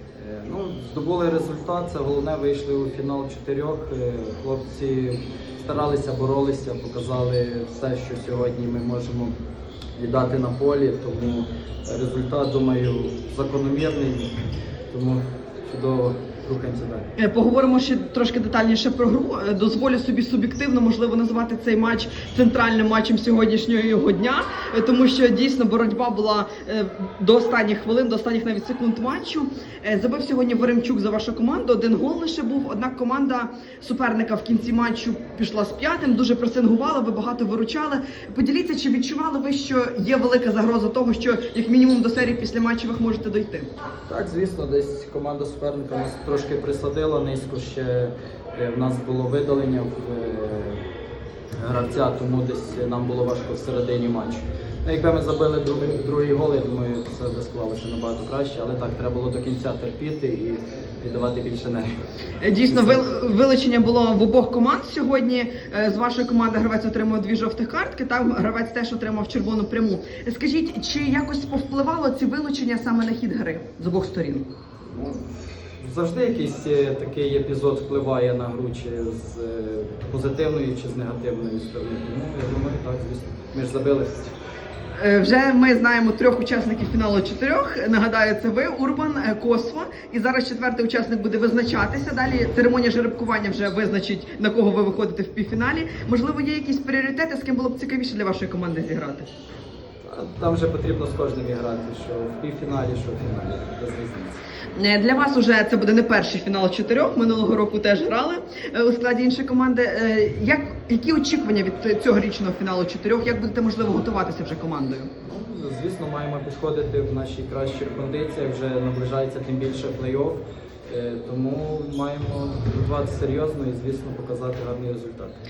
Ну, здобули результат, це головне, вийшли у фінал чотирьох. Е, Хлопці старалися, боролися, показали все, що сьогодні ми можемо віддати на полі. Тому результат, думаю, закономірний. Тому чудово рухаємося далі. Е, Поговоримо ще трошки детальніше про гру. Е, Дозволю собі суб'єктивно можливо назвати цей матч центральним матчем сьогоднішнього дня, е, тому що дійсно боротьба була до останніх хвилин, до останніх навіть секунд матчу. Забив сьогодні Веремчук за вашу команду. Один гол лише був. Однак команда суперника в кінці матчу пішла з п'ятим, дуже пресингувала, ви багато виручали. Поділіться, чи відчували ви, що є велика загроза того, що як мінімум до серії після матчевих можете дойти? Так, звісно, десь команда суперника нас трошки присадила низько ще. е, В нас було видалення в е, гравця, тому десь нам було важко всередині матчу. Ну, якби ми забили другий, другий гол, я думаю, все би склалося набагато краще, але так, треба було до кінця терпіти і віддавати більше енергії. Е, Дійсно, вил- вилучення було в обох команд сьогодні. Е, З вашої команди гравець отримав дві жовтих картки. Там гравець теж отримав червону пряму. Е, Скажіть, чи якось повпливало ці вилучення саме на хід гри з обох сторін? Ну, Завжди якийсь е, такий епізод впливає на гру, чи з е, позитивної, чи з негативної сторони. Тому я думаю, так, звісно. Ми ж забили. Е, Вже ми знаємо трьох учасників фіналу чотирьох. Нагадаю, це ви, Урбан, Косво. І зараз четвертий учасник буде визначатися. Далі церемонія жеребкування вже визначить на кого ви виходите в півфіналі. Можливо, є якісь пріоритети, з ким було б цікавіше для вашої команди зіграти. Там вже потрібно з кожним грати, що в півфіналі, що в фіналі. Без різниці. Е, Для вас уже це буде не перший фінал чотирьох. Минулого року теж грали е, у складі іншої команди. Е, Як які очікування від цьогорічного фіналу чотирьох? Як будете можливо готуватися вже командою? Ну, звісно, маємо підходити в нашій кращих кондиціях, вже наближається тим більше плей-офф. Е, Тому маємо працювати серйозно і, звісно, показати гарні результат.